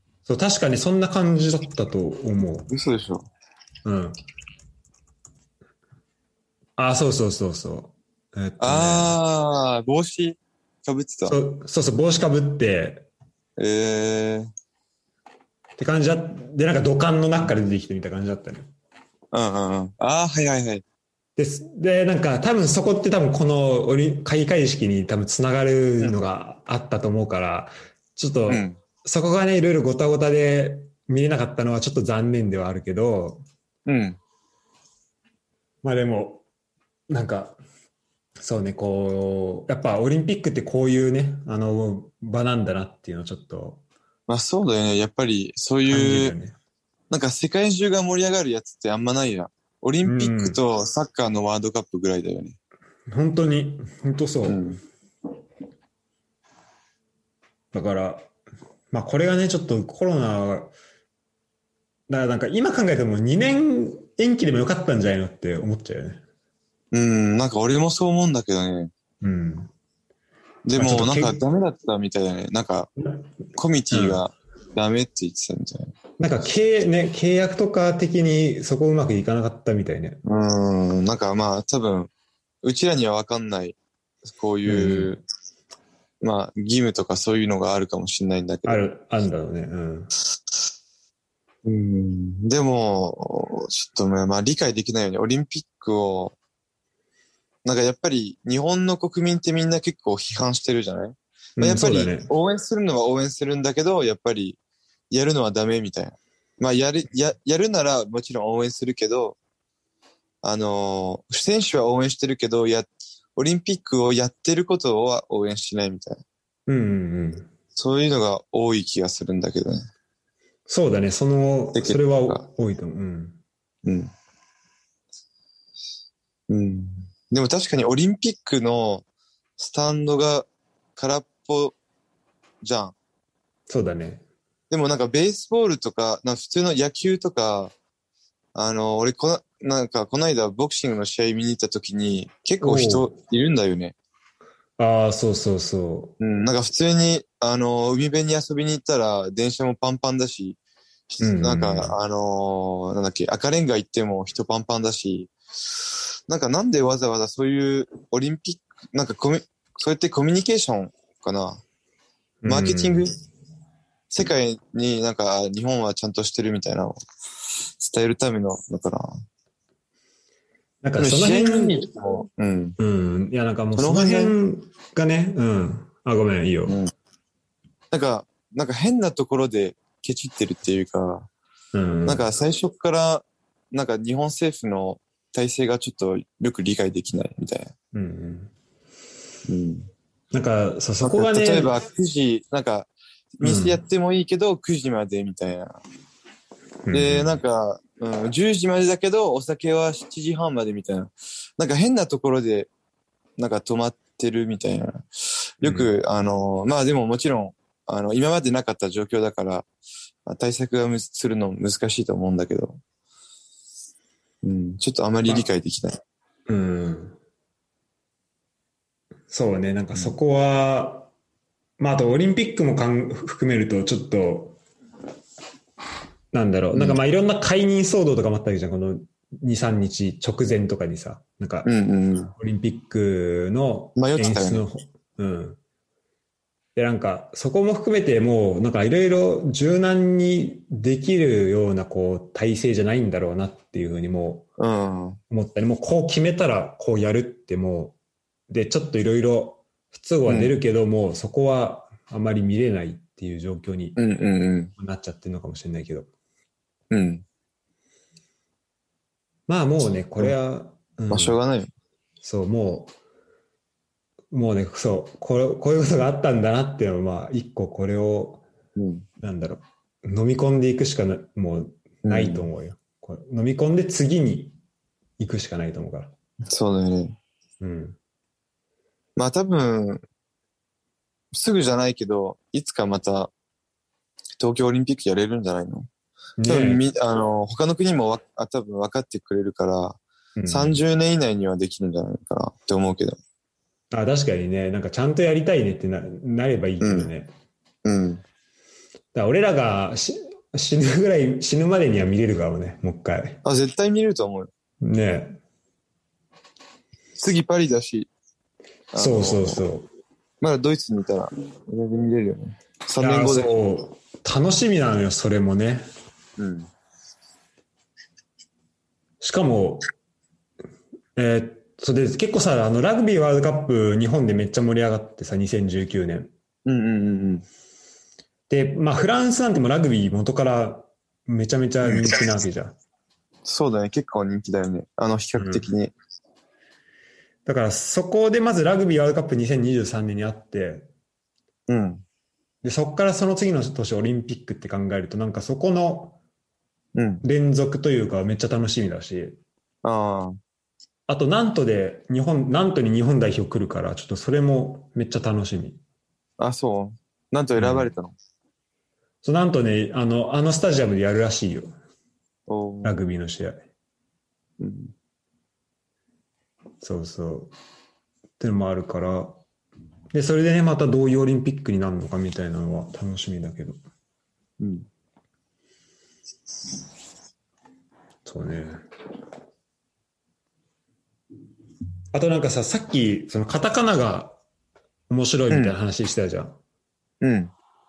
そう、確かにそんな感じだったと思う。嘘でしょ。うん。あ、そうそうそうそう。えっとねああ、帽子かぶってた。そうそうそう、帽子かぶって、ええー、って感じだで、なんか土管の中から出てきてみたいな感じだったね。うんうんうん。ああ、はいはいはい。です。で、なんか多分そこって多分このオリ開会式に多分つながるのがあったと思うから、ちょっとうん。そこがね、いろいろごたごたで見れなかったのはちょっと残念ではあるけど、うん。まあでも、なんか、そうね、こう、やっぱオリンピックってこういうね、あの、場なんだなっていうのをちょっとまあそうだよね。やっぱり、そう感じいるよう、ね。なんか世界中が盛り上がるやつってあんまないや。オリンピックとサッカーのワールドカップぐらいだよね。本当に、本当そう。うん。だから、まあこれがね、ちょっとコロナは、だからなんか今考えても2年延期でもよかったんじゃないのって思っちゃうよね。うん、なんか俺もそう思うんだけどね。うん。でまあちょっとも、なんけんかダメだったみたいだね。なんか、コミティがダメって言ってたみたいなんか経営、ね、契約とか的にそこうまくいかなかったみたいね。な。うん、なんかまあ多分、うちらにはわかんない、こういう、まあ義務とかそういうのがあるかもしれないんだけど。ある、あるんだろうね。うん。うんでも、ちょっとねまあ理解できないよね。オリンピックを、なんかやっぱり日本の国民ってみんな結構批判してるじゃない、まあ、やっぱうんそうだりね。応援するのは応援するんだけど、やっぱりやるのはダメみたいな。まあやる、や、やるならもちろん応援するけど、あのー選手は応援してるけど、や、オリンピックをやってることは応援しないみたいな。うんうんうん。そういうのが多い気がするんだけどね。そうだね。その、できるそれは多いと思う。うん。うん。うん。でも確かにオリンピックのスタンドが空っぽじゃん。そうだね。でもなんかベースボールとか、なんか普通の野球とか、あの、俺こな、なんかこの間ボクシングの試合見に行った時に結構人いるんだよね。ああ、そうそうそうん、なんか普通に、あの、海辺に遊びに行ったら電車もパンパンだし、うんなんか、あのーなんだっけ、赤レンガ行っても人パンパンだし、なんかなんでわざわざそういうオリンピック、なんかコミ、そうやってコミュニケーションかな、う。マーケティンうグん、世界になんか日本はちゃんとしてるみたいなのを伝えるための、だから、なんでかもその試合見辺に行ってもうん、うん。いや、なんかもうそそのの辺辺がね、うん。あ、ごめん、いいよ。なんか、なんか変なところでケチってるっていうか、うん。なん、か最初から、なんか日本政府の体制がちょっとよく理解できないみたいな。うんうん。うん、なんか、そうそこがね、例えば9時、なんか、店やってもいいけど9時までみたいな。うん、で、なんか、うん、10時までだけどお酒は7時半までみたいな。なんか変なところで、なんか止まっってるみたいな。よく、あの、まあでももちろん、あの、今までなかった状況だから、まあ対策がむするの難しいと思うんだけど、うん、ちょっとあまり理解できない。うん。そうね、なんかそこは、まあ、あとオリンピックもかん含めると、ちょっと、なんだろう、なんかまあいろんな解任騒動とかもあったわけじゃん、この2、3日直前とかにさ、なんかうんうん。オリンピックの迷って演たよ出ねの方、うん。で、なんかそこも含めてもう、なんかいろいろ柔軟にできるようなこう体制じゃないんだろうなっていうふうにもううん。思ったり、もうこう決めたらこうやるってもう、で、ちょっといろいろ不都合は出るけども、そこはあまり見れないっていう状況にうんうんうん。なっちゃってるのかもしれないけど。うん。まあもうね、これは、うんまあ、しょうがないよ。そう、もう、もうね、そう、これ、こういうことがあったんだなっていうのは、まあ一個これを、うん。なんだろう、飲み込んでいくしかな、もうないと思うよ。これ飲み込んで次に行くしかないと思うから。そうだよね。うん。まあ多分、すぐじゃないけど、いつかまた、東京オリンピックやれるんじゃないの多ねえ分み、あの、他の国もわあ多分分かってくれるから、うん30年以内にはできるんじゃないかなって思うけど。あ確かにね、なんかちゃんとやりたいねってななればいいけどね。うんだかうん。ら俺らがし死ぬぐらい、死ぬまでには見れるかもね、もう一回。あ、絶対見れると思うよ。ねえ次パリだし。あのそうそうそう。まだドイツにいたら、全然見れるよね。3年後いで。やそう楽しみなのよ、それもね。うん。しかも、えーそれで結構さ、あのラグビーワールドカップ、日本でめっちゃ盛り上がってさ、2019年。うんうんうんうん。で、まあ、フランスなんてもうラグビー元からめちゃめちゃ人気なわけじゃん。そうだね。結構人気だよね。あの、比較的に。だからそこでまずラグビーワールドカップ2023年にあって、うん。で、そこからその次の年オリンピックって考えると、なんかそこのうん。連続というかめっちゃ楽しみだし、ああ。あと、ナントで日本、ナントに日本代表来るから、ちょっとそれもめっちゃ楽しみ。あ、そう。なんと選ばれたの。そう、ナントね、あの、あのスタジアムでやるらしいよ。おラーグビーの試合。うん、そうそう。ってのもあるから、で、それでね、またどういうオリンピックになるのかみたいなのは楽しみだけど。うん。そうね。あとなんかさ、さっき、そのカタカナが面白いみたいな話してたじゃん。うん。